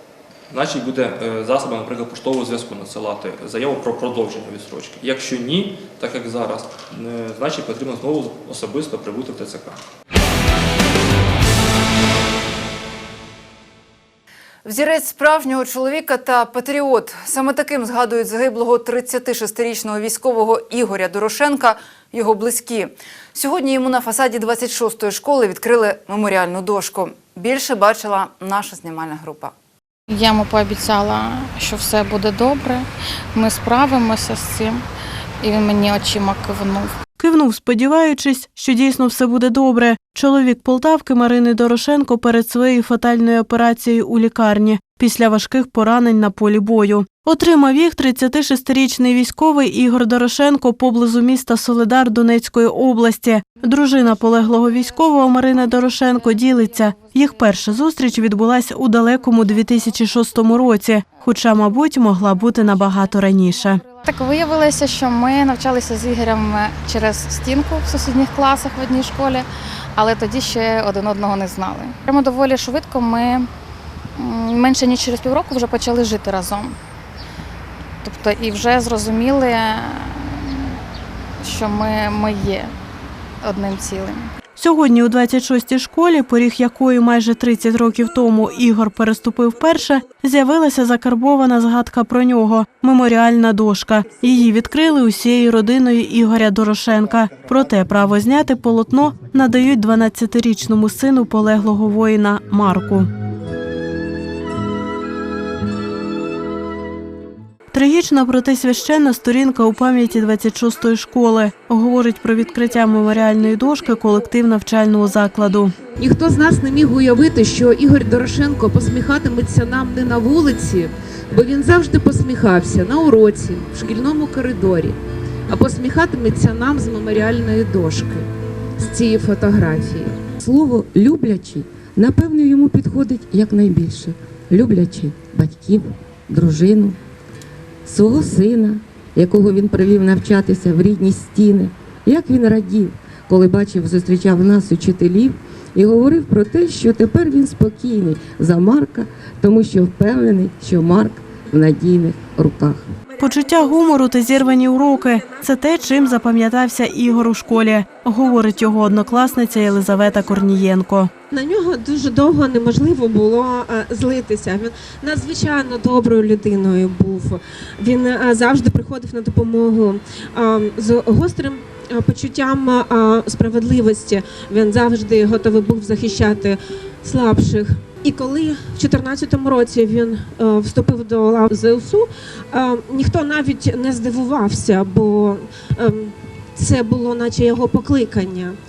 значить буде е, засобом, наприклад, поштового зв'язку надсилати заяву про продовження відстрочки. Якщо ні, так як зараз, е, значить потрібно знову особисто прибути в ТЦК. Взірець справжнього чоловіка та патріот. Саме таким згадують загиблого 36-річного військового Ігоря Дорошенка його близькі. Сьогодні йому на фасаді 26-ї школи відкрили меморіальну дошку. Більше бачила наша знімальна група. Я йому пообіцяла, що все буде добре, ми справимося з цим, і він мені очима кивнув. Кивнув, сподіваючись, що дійсно все буде добре. Чоловік Полтавки Марини Дорошенко перед своєю фатальною операцією у лікарні після важких поранень на полі бою. Отримав їх 36-річний військовий Ігор Дорошенко поблизу міста Солидар Донецької області. Дружина полеглого військового Марина Дорошенко ділиться. Їх перша зустріч відбулася у далекому 2006 році, хоча, мабуть, могла бути набагато раніше. Так виявилося, що ми навчалися з Ігорем через стінку в сусідніх класах в одній школі, але тоді ще один одного не знали. Прямо доволі швидко ми менше ніж через півроку вже почали жити разом. Тобто і вже зрозуміли, що ми, ми є одним цілим. Сьогодні у 26-й школі, поріг якої майже 30 років тому Ігор переступив перше, з'явилася закарбована згадка про нього меморіальна дошка. Її відкрили усією родиною Ігоря Дорошенка. Проте право зняти полотно надають 12-річному сину полеглого воїна Марку. Трагічна, проте священна сторінка у пам'яті 26-ї школи говорить про відкриття меморіальної дошки колектив навчального закладу. Ніхто з нас не міг уявити, що Ігор Дорошенко посміхатиметься нам не на вулиці, бо він завжди посміхався на уроці, в шкільному коридорі, а посміхатиметься нам з меморіальної дошки, з цієї фотографії. Слово люблячий, напевно, йому підходить якнайбільше. Люблячий батьків, дружину, свого сина, якого він привів навчатися в рідні стіни. Як він радів, коли бачив, зустрічав нас, учителів, і говорив про те, що тепер він спокійний за Марка, тому що впевнений, що Марк в надійних руках. Почуття гумору та зірвані уроки це те, чим запам'ятався Ігор у школі, говорить його однокласниця Єлизавета Корнієнко. На нього дуже довго неможливо було е, злитися. Він надзвичайно доброю людиною був. Він е, завжди приходив на допомогу е, з гострим почуттям справедливості. Він завжди готовий був захищати слабших. І коли в 2014 році він е, вступив до лав ЗСУ, е, ніхто навіть не здивувався, бо е, це було наче його покликання.